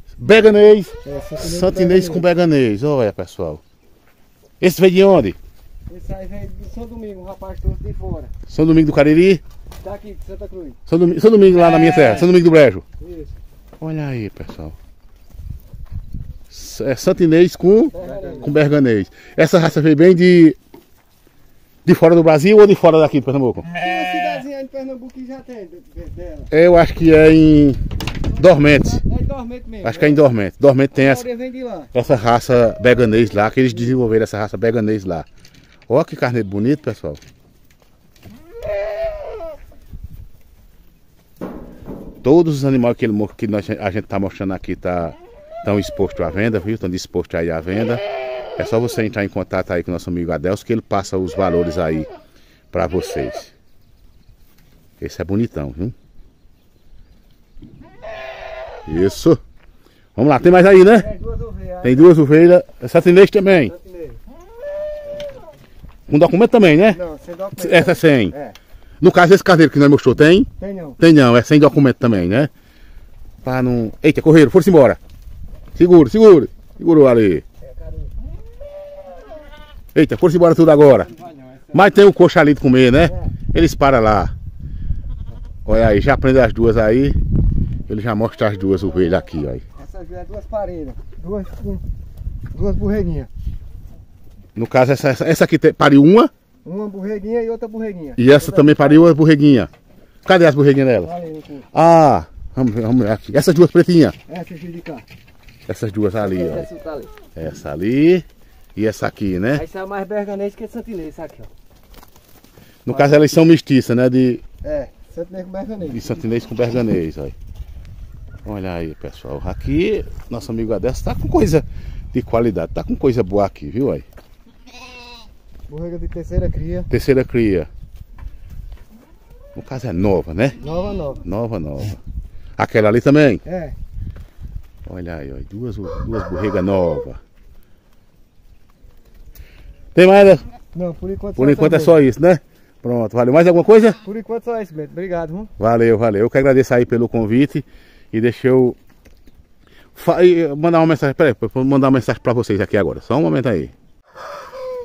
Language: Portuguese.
Beganês, É, santinês, santinês com beganês, olha pessoal. Esse veio de onde? Esse aí veio de São Domingo, um rapaz trouxe de fora. São Domingo do Cariri? Daqui de Santa Cruz. São Domingo, São Domingo lá na minha terra, São Domingo do Brejo. Isso. Olha aí, pessoal. É santinês com, Berganês. com berganês. Essa raça veio bem de, de fora do Brasil ou de fora daqui de Pernambuco? Tem uma cidadezinha em Pernambuco que já tem de- de- dela. Eu acho que é em Dormentes. Dormente mesmo. Acho que é em Dormentes. Dormentes tem essa, essa raça beganês lá, que eles desenvolveram essa raça beganês lá. Olha que carneiro bonito, pessoal. Todos os animais que, ele, que nós, a gente está mostrando aqui tá, estão expostos à venda, viu? Estão dispostos aí à venda. É só você entrar em contato aí com o nosso amigo Adelso que ele passa os valores aí para vocês. Esse é bonitão, viu? Isso. Vamos lá, tem mais aí, né? Tem duas ovelhas. Tem duas ovelhas. Satinês também. Santinês. Com documento também, né? Não, sem documento. Essa é 100. É. No caso, esse carneiro que nós mostrou tem? Tem não. Tem não, é sem documento também, né? Pra não. Eita, correram, foram embora. Segura, segura. Segurou ali. É. Eita, foram embora tudo agora. Essa Mas tem o coxa ali de comer, né? É. Eles param lá. Olha aí, já prende as duas aí. Ele já mostra as duas ovelhas aqui, ó. Essas duas é duas parelhas. Duas. Duas borreguinhas. No caso, essa, essa, essa aqui pariu uma Uma borreguinha e outra borreguinha. e essa também pariu a borreguinha. Cadê as borreguinhas dela? Cu. Ah, vamos ver, vamos ver aqui. Essas duas pretinhas. Essa aqui de cá. Essas duas ali, ó. Essa tá ali. Essa ali e essa aqui, né? Aí sai mais berganês que santinês, essa aqui, ó. No caso, elas são mestiças, né? De É, Santinês com berganês. E santinês com berganês, olha. Olha aí, pessoal. Aqui, nosso amigo Adesso tá com coisa de qualidade. Tá com coisa boa aqui, viu aí? Borrega de terceira cria. Terceira cria. No caso é nova, né? Nova, nova. Nova, nova. Aquela ali também? É. Olha aí, ó. Duas, duas borregas novas. Tem mais? Não, por enquanto Por enquanto é só isso, né? Pronto, valeu. Mais alguma coisa? Por enquanto só isso, Beto. Obrigado, viu? Valeu, valeu. Eu que agradeço aí pelo convite e deixa eu fa- e, mandar uma mensagem. Peraí, vou mandar uma mensagem pra vocês aqui agora. Só um momento aí.